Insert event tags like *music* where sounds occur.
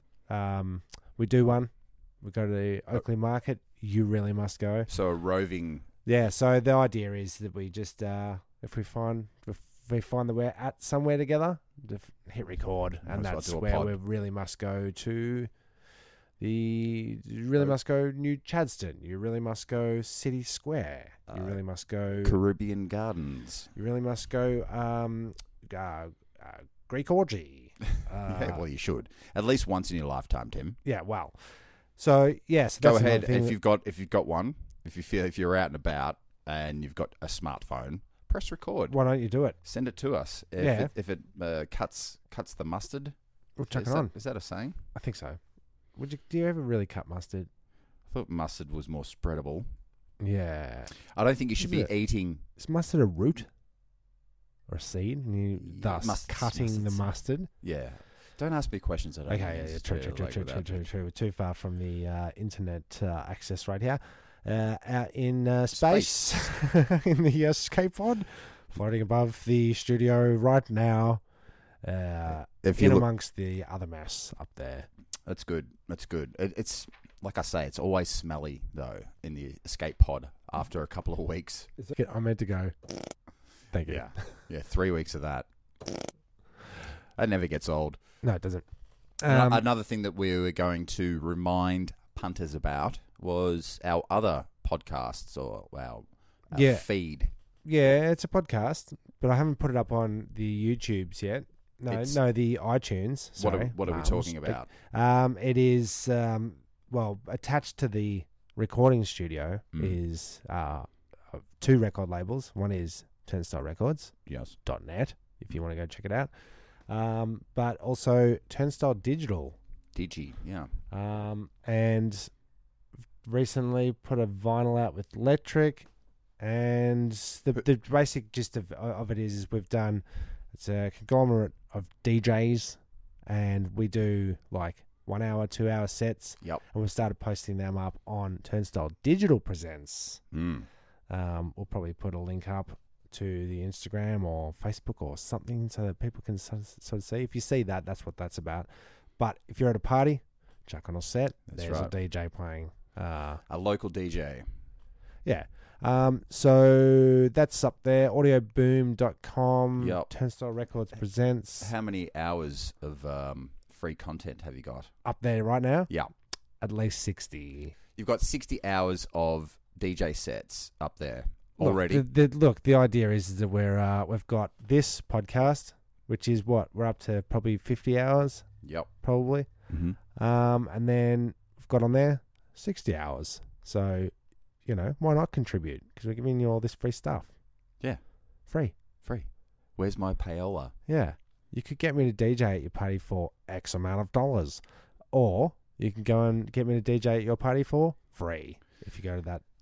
um, we do one. We go to the Oh. Oakley Market. You really must go. so a roving. Yeah. So the idea is that we just uh, if we find if we find that we're at somewhere together, def- hit record, and Might as well that's do a where pod. we really must go to. The you really Oh. must go New Chadston. You really must go City Square. You Uh, really must go. Caribbean Gardens. You really must go um, uh, uh, Greek orgy. Uh, *laughs* yeah, well, you should at least once in your lifetime, Tim. yeah, wow. So yes, Go that's another ahead thing if that- you've got if you've got one. If you feel if you're out and about and you've got a smartphone, press record. why don't you do it? Send it to us. If Yeah. it, if it uh, cuts cuts the mustard, We'll chuck is it that- on. is that a saying? I think so. Would you? Do you ever really cut mustard? I thought mustard was more spreadable. Yeah, I don't think you should Is be it? eating. is mustard a root or a seed? And you Yeah, thus mustard's- cutting mustard's- the mustard. Yeah, don't ask me questions. I don't. Okay, know yeah, yeah, answers true, to, true, true, like, true, true, without- true, true. We're too far from the uh, internet uh, access right here. Uh, out in uh, space, *laughs* in the uh, escape pod, floating above the studio right now. Uh, If you in look, amongst the other mass up there. That's good. That's good. It, it's like I say, it's always smelly though in the escape pod after a couple of weeks. Okay, I'm meant to go. Thank you. Yeah. *laughs* Yeah, three weeks of that. That never gets old. No, it doesn't. Ano- Um, Another thing that we were going to remind punters about was our other podcasts or our, our Yeah. feed. yeah, it's a podcast, but I haven't put it up on the YouTubes yet. No, It's- no, the iTunes. What are, sorry. what are we Um, talking but, about? Um, it is um, well attached to the recording studio Mm. is uh, uh, two record labels. One is Turnstile Records Yes. dot net if you want to go check it out, um, but also Turnstile Digital Digi. Yeah. um, and recently put a vinyl out with Electric. And the Who- the basic gist of of it is, is we've done it's a conglomerate of DJs, and we do like one hour, two hour sets, Yep. and we've started posting them up on Turnstile Digital Presents. Mm. Um, we'll probably put a link up to the Instagram or Facebook or something so that people can sort of sort of see. If you see that, that's what that's about. But if you're at a party, chuck on a set. That's there's right. a DJ playing. Uh, a local DJ. Yeah. Um, so that's up there. Audioboom.com. Yep. Turnstile Records presents How many hours of um, free content have you got? up there right now. Yeah. At least 60. You've got 60 hours of DJ sets up there Look, already. the, the- look, the idea is that we're uh, we've got this podcast, which is what we're up to probably fifty hours. Yep. probably. Mm-hmm. Um, and then we've got on there sixty hours. So, you know, why not contribute? Because we're giving you all this free stuff. Yeah. Free. Free. Where's my payola? Yeah, you could get me to DJ at your party for X amount of dollars, or you can go and get me to DJ at your party for free if you go to that.